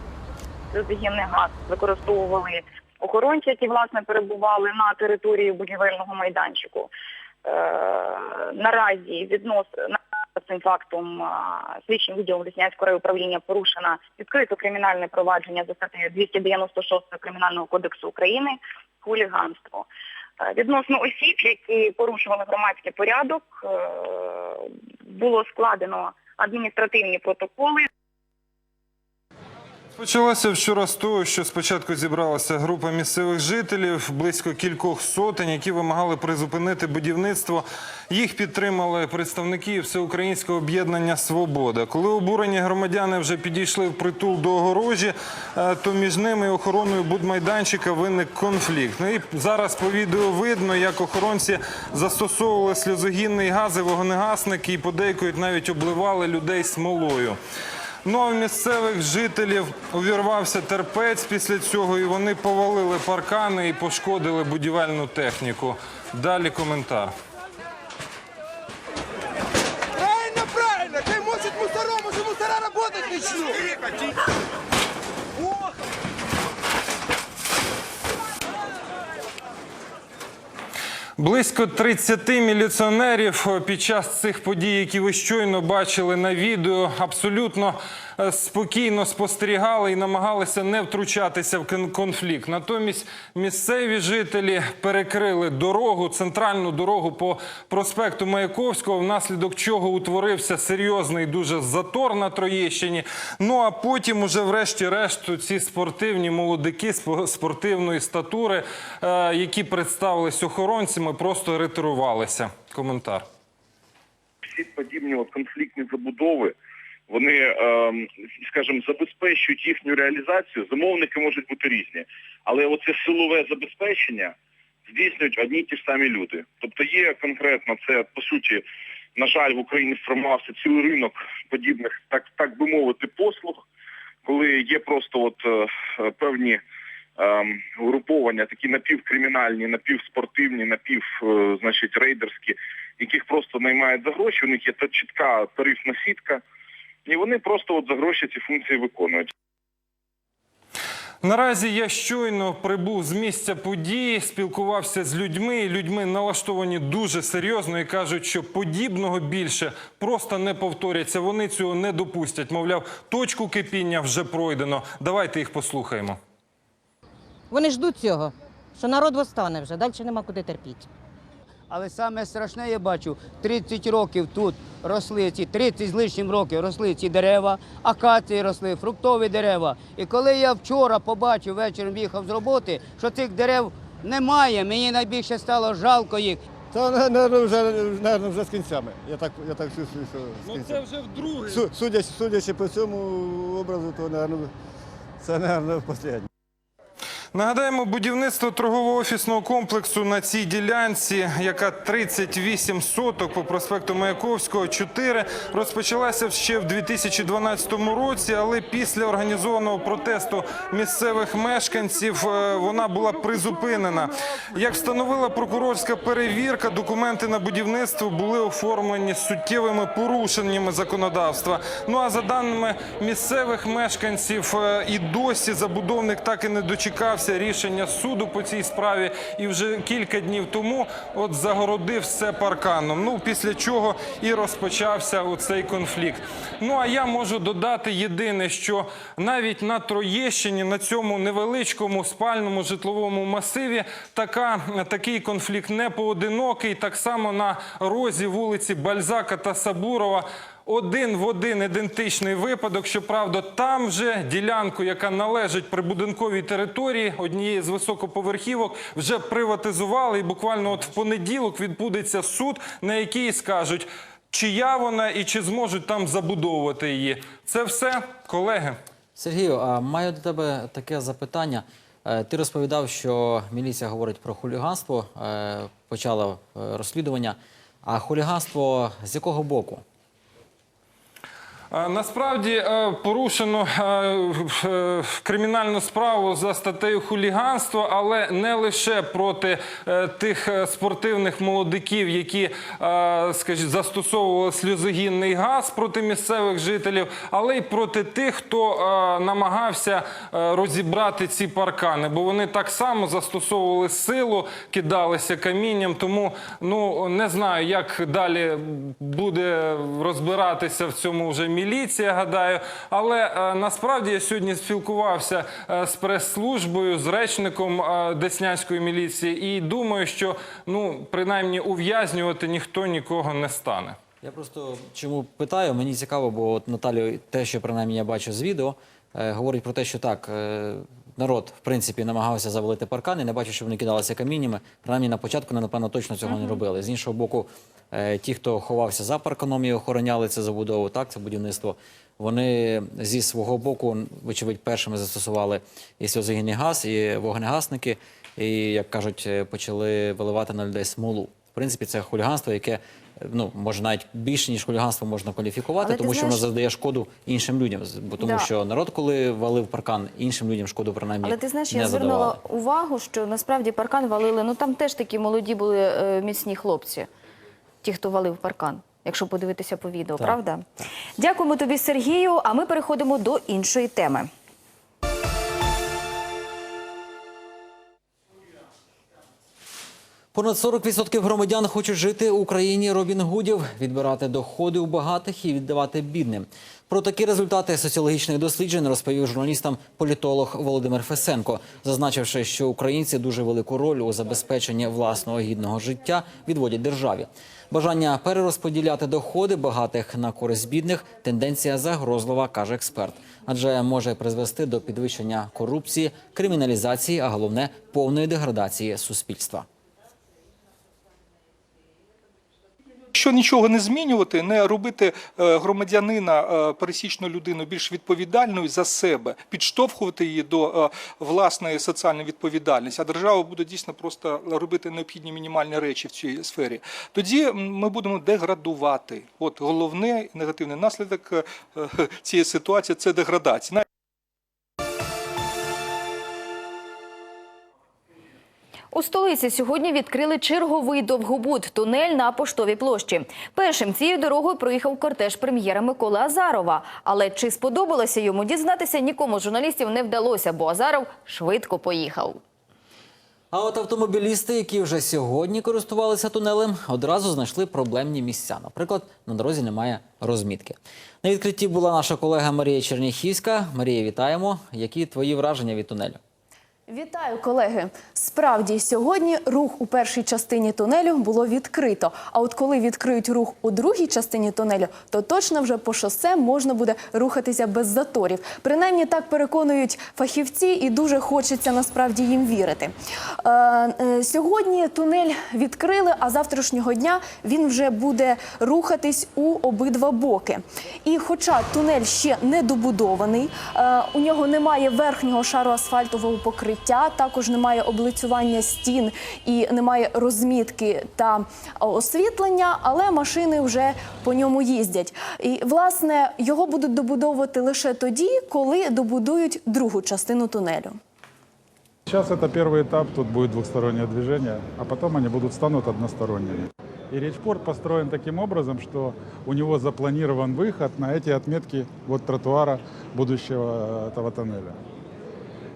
сльозогінний газ використовували охоронці, які власне перебували на території будівельного майданчику. Е, наразі відносно цим фактом слідчим відділом Деснянського райуправління порушено відкрито кримінальне провадження за статтею 296 Кримінального кодексу України хуліганство. Е, Відносно осіб, які порушували громадський порядок, е, було складено адміністративні протоколи. Почалося вчора з того, що спочатку зібралася група місцевих жителів, близько кількох сотень, які вимагали призупинити будівництво. Їх підтримали представники Всеукраїнського об'єднання Свобода. Коли обурені громадяни вже підійшли в притул до огорожі, е, то між ними і охороною будмайданчика виник конфлікт. Ну і зараз по відео видно, як охоронці застосовували сльозогінний газ і вогнегасники і подейкують навіть обливали людей смолою. Ну а місцевих жителів увірвався терпець після цього, і вони повалили паркани і пошкодили будівельну техніку. Далі коментар. Близько 30 міліціонерів під час цих подій, які ви щойно бачили на відео, абсолютно спокійно спостерігали і намагалися не втручатися в конфлікт. Натомість місцеві жителі перекрили дорогу, центральну дорогу по проспекту Маяковського, внаслідок чого утворився серйозний дуже затор на Троєщині. Ну а потім, уже врешті-решт, ці спортивні молодики спо- спортивної статури, е, які представились охоронцями, просто ретирувалися. Коментар. всі подібні конфліктні забудови, вони, ем, скажімо, забезпечують їхню реалізацію. Замовники можуть бути різні, але оце силове забезпечення здійснюють одні й ті ж самі люди. Тобто є конкретно це по суті, на жаль, в Україні сформувався цілий ринок подібних, так так би мовити, послуг, коли є просто от е, певні ем, угруповання, такі напівкримінальні, напівспортивні, напів, е, значить, рейдерські, яких просто наймають за гроші, у них є та чітка тарифна сітка, і вони просто от за гроші ці функції виконують. Наразі я щойно прибув з місця події, спілкувався з людьми. Людьми налаштовані дуже серйозно і кажуть, що подібного більше просто не повторяться. Вони цього не допустять. Мовляв, точку кипіння вже пройдено. Давайте їх послухаємо. Вони ждуть цього, що народ восстане вже, далі нема куди терпіти. Але саме страшне я бачу, 30 років тут росли ці 30 з лишнім років росли ці дерева, акації росли, фруктові дерева. І коли я вчора побачив вечором їхав з роботи, що цих дерев немає, мені найбільше стало жалко їх. Та, наверное, вже, вже з кінцями. Я так, я так чувствую, що з кінцями. вже вдруге. Судячи, судячи по цьому образу, то, наверное, це, наверное, останнє. Нагадаємо, будівництво торгово-офісного комплексу на цій ділянці, яка 38 соток по проспекту Маяковського, 4, розпочалася ще в 2012 році, але після організованого протесту місцевих мешканців е, вона була призупинена. Як встановила прокурорська перевірка, документи на будівництво були оформлені суттєвими порушеннями законодавства. Ну а за даними місцевих мешканців, е, і досі забудовник так і не дочекався рішення суду по цій справі, і вже кілька днів тому от загородив все парканом. Ну після чого і розпочався оцей конфлікт. Ну а я можу додати єдине, що навіть на Троєщині, на цьому невеличкому спальному житловому масиві, така такий конфлікт не поодинокий. Так само на розі вулиці Бальзака та Сабурова. Один в один ідентичний випадок. Щоправда, там вже ділянку, яка належить прибудинковій території однієї з високоповерхівок, вже приватизували. І буквально от в понеділок відбудеться суд, на який скажуть, чия вона і чи зможуть там забудовувати її. Це все, колеги. Сергію, а маю до тебе таке запитання. Е, Ти розповідав, що міліція говорить про хуліганство, е, почала е, розслідування. А хуліганство з якого боку? Е, Насправді е, порушено е, кримінальну справу за статтею хуліганство, але не лише проти тих спортивних молодиків, які, скажіть, застосовували сльозогінний газ проти місцевих жителів, але й проти тих, хто намагався розібрати ці паркани, бо вони так само застосовували силу, кидалися камінням. Тому ну не знаю, як далі буде розбиратися в цьому вже міліція, гадаю. Але е, насправді я сьогодні спілкувався е, з прес-службою, з речником е, Деснянської міліції, і думаю, що ну принаймні ув'язнювати ніхто нікого не стане. Я просто чому питаю, мені цікаво, бо от Наталю, те, що принаймні я бачу з відео, говорить про те, що так, народ, в принципі, намагався завалити паркани, не бачу, щоб вони кидалися каміннями. Принаймні на початку, напевно, точно цього не робили. З іншого боку, е, ті, хто ховався за парканом і охороняли це забудову, так, це будівництво, вони зі свого боку, вочевидь, першими застосували і сльозогінний газ, і вогнегасники, і, як кажуть, е, почали виливати на людей смолу. В принципі, це хуліганство, яке ну може навіть більше ніж хуліганство можна кваліфікувати, Але тому що воно завдає шкоду іншим людям. Бо тому, Да. що народ, коли валив паркан, іншим людям шкоду принаймні Але ти знаєш, не я звернула задавали. увагу, що насправді паркан валили. Ну там теж такі молоді були е, міцні хлопці, ті, хто валив паркан. Якщо подивитися по відео, Так, правда? Дякуємо тобі, Сергію. А ми переходимо до іншої теми. Понад 40% громадян хочуть жити у країні Робін Гудів, відбирати доходи у багатих і віддавати бідним. Про такі результати соціологічних досліджень розповів журналістам політолог Володимир Фесенко, зазначивши, що українці дуже велику роль у забезпеченні власного гідного життя відводять державі. Бажання перерозподіляти доходи багатих на користь бідних тенденція загрозлива, каже експерт, адже може призвести до підвищення корупції, криміналізації, а головне повної деградації суспільства. Якщо нічого не змінювати, не робити е, громадянина, е, пересічну людину більш відповідальною за себе, підштовхувати її до е, власної соціальної відповідальності, а держава буде дійсно просто робити необхідні мінімальні речі в цій сфері, тоді ми будемо деградувати. От головний негативний наслідок цієї ситуації це деградація. Столиці сьогодні відкрили черговий довгобуд – тунель на Поштовій площі. Першим цією дорогою проїхав кортеж прем'єра Миколи Азарова. Але чи сподобалося йому дізнатися, нікому з журналістів не вдалося, бо Азаров швидко поїхав. А от автомобілісти, які вже сьогодні користувалися тунелем, одразу знайшли проблемні місця. Наприклад, на дорозі немає розмітки. На відкритті була наша колега Марія Черніхівська. Марія, вітаємо. Які твої враження від тунелю? Вітаю, колеги. Справді, сьогодні рух у першій частині тунелю було відкрито. А от коли відкриють рух у другій частині тунелю, то точно вже по шосе можна буде рухатися без заторів. Принаймні так переконують фахівці, і дуже хочеться насправді їм вірити. Е, е, сьогодні тунель відкрили, а завтрашнього дня він вже буде рухатись у обидва боки. І хоча тунель ще не добудований, е, у нього немає верхнього шару асфальтового покриття, покриття, також немає облицювання стін і немає розмітки та освітлення, але машини вже по ньому їздять. І власне його будуть добудовувати лише тоді, коли добудують другу частину тунелю. Сейчас це перший етап. тут будет двухстороннее движение, а потім вони будуть стануть односторонніми. И речпорт построен таким образом, що у нього запланирован выход на эти отметки вот тротуара будущого этого